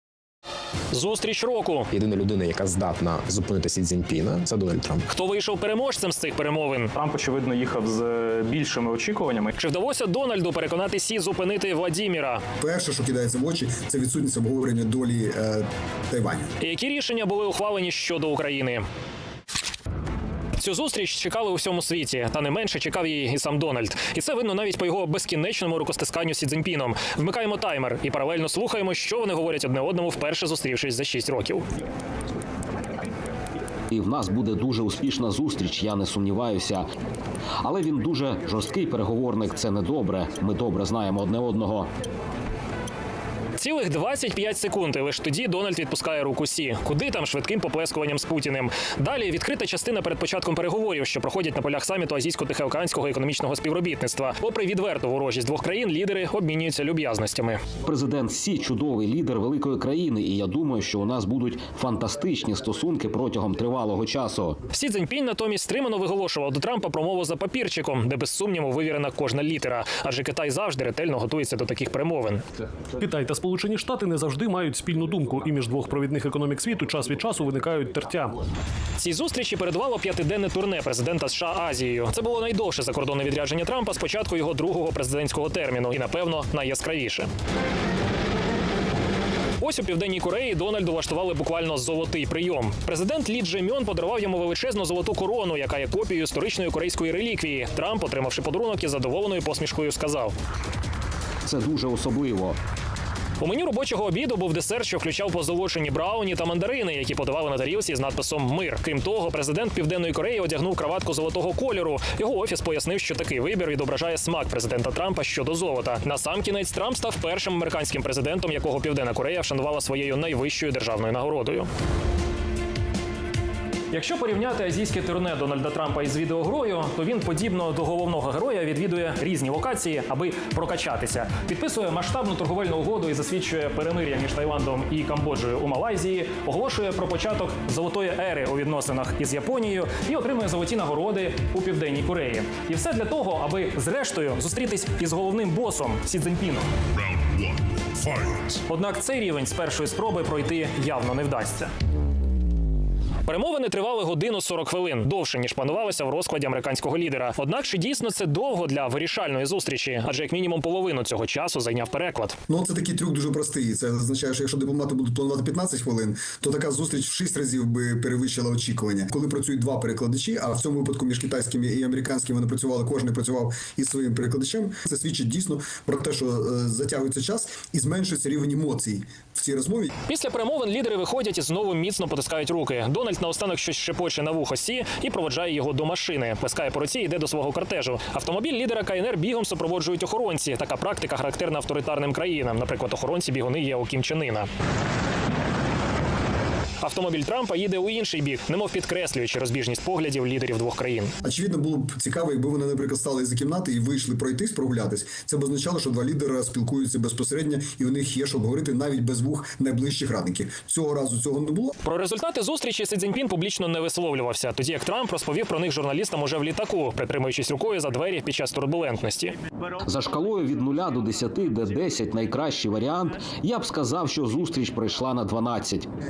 Зустріч року. Єдина людина, яка здатна зупинити Сі Цзіньпіна, це Дональд Трамп. Хто вийшов переможцем з цих перемовин? Трамп, очевидно, їхав з е, більшими очікуваннями. Чи вдалося Дональду переконати Сі зупинити Владіміра? Перше, що кидається в очі, це відсутність обговорення долі е, Тайваню. Які рішення були ухвалені щодо України? Цю зустріч чекали у всьому світі, та не менше чекав її і сам Дональд. І це видно навіть по його безкінечному рукостисканню Сі Цзіньпіном. Вмикаємо таймер і паралельно слухаємо, що вони говорять одне одному, вперше зустрівшись за 6 років. І в нас буде дуже успішна зустріч, я не сумніваюся. Але він дуже жорсткий переговорник. Це не добре. Ми добре знаємо одне одного. Цілих 25 секунд, і лише тоді Дональд відпускає руку Сі. Куди там швидким поплескуванням з Путіним. Далі відкрита частина перед початком переговорів, що проходять на полях саміту Азійсько-Тихоокеанського економічного співробітництва. Попри відверту ворожість двох країн, лідери обмінюються люб'язностями. Президент Сі чудовий лідер великої країни, і я думаю, що у нас будуть фантастичні стосунки протягом тривалого часу. Сі Цзіньпінь натомість стримано виголошував до Трампа промову за папірчиком, де без сумніву вивірена кожна літера. Адже Китай завжди ретельно готується до таких перемовин. Китай та Сполучені Штати не завжди мають спільну думку, і між двох провідних економік світу час від часу виникають тертя. Цій зустрічі передувало п'ятиденне турне президента США Азією. Це було найдовше закордонне відрядження Трампа з початку його другого президентського терміну, і напевно найяскравіше. Ось у південній Кореї Дональду влаштували буквально золотий прийом. Президент Лі Дже Мьон подарував йому величезну золоту корону, яка є копією історичної корейської реліквії. Трамп, отримавши подарунок із задоволеною посмішкою, сказав: Це дуже особливо. У меню робочого обіду був десерт, що включав позолочені брауні та мандарини, які подавали на тарілці з надписом Мир. Крім того, президент Південної Кореї одягнув краватку золотого кольору. Його офіс пояснив, що такий вибір відображає смак президента Трампа щодо золота. Насамкінець Трамп став першим американським президентом, якого Південна Корея вшанувала своєю найвищою державною нагородою. Якщо порівняти азійське турне Дональда Трампа із відеогрою, то він подібно до головного героя відвідує різні локації, аби прокачатися. Підписує масштабну торговельну угоду і засвідчує перемир'я між Таїландом і Камбоджею у Малайзії, оголошує про початок золотої ери у відносинах із Японією і отримує золоті нагороди у південній Кореї. І все для того, аби зрештою зустрітись із головним босом Сі Цзіньпіном. Однак цей рівень з першої спроби пройти явно не вдасться. Перемовини тривали годину 40 хвилин, довше ніж планувалося в розкладі американського лідера. Однак чи дійсно це довго для вирішальної зустрічі? Адже як мінімум половину цього часу зайняв переклад. Ну це такий трюк дуже простий. Це означає, що якщо дипломати будуть планувати 15 хвилин, то така зустріч в 6 разів би перевищила очікування. Коли працюють два перекладачі, а в цьому випадку між китайськими і американськими вони працювали, кожен працював із своїм перекладачем. Це свідчить дійсно про те, що е, затягується час і зменшується рівень емоцій в цій розмові. Після перемовин лідери виходять і знову міцно потискають руки. Дональд наостанок щось шепоче на вухо Сі і проводжає його до машини. Плескає по руці йде до свого кортежу. Автомобіль лідера КНР бігом супроводжують охоронці. Така практика характерна авторитарним країнам. Наприклад, охоронці бігуни є у Кім Чен Іна. Автомобіль Трампа їде у інший бік, немов підкреслюючи розбіжність поглядів лідерів двох країн. Очевидно, було б цікаво, якби вони, наприклад, стали із кімнати і вийшли пройтись, прогулятись. Це б означало, що два лідери спілкуються безпосередньо, і в них є що обговорити навіть без вух найближчих радників. Цього разу цього не було. Про результати зустрічі Си Цзіньпін публічно не висловлювався, тоді як Трамп розповів про них журналістам уже в літаку, притримуючись рукою за двері під час турбулентності. За шкалою від 0 до 10, де 10 – найкращий варіант, я б сказав, що зустріч пройшла на 12.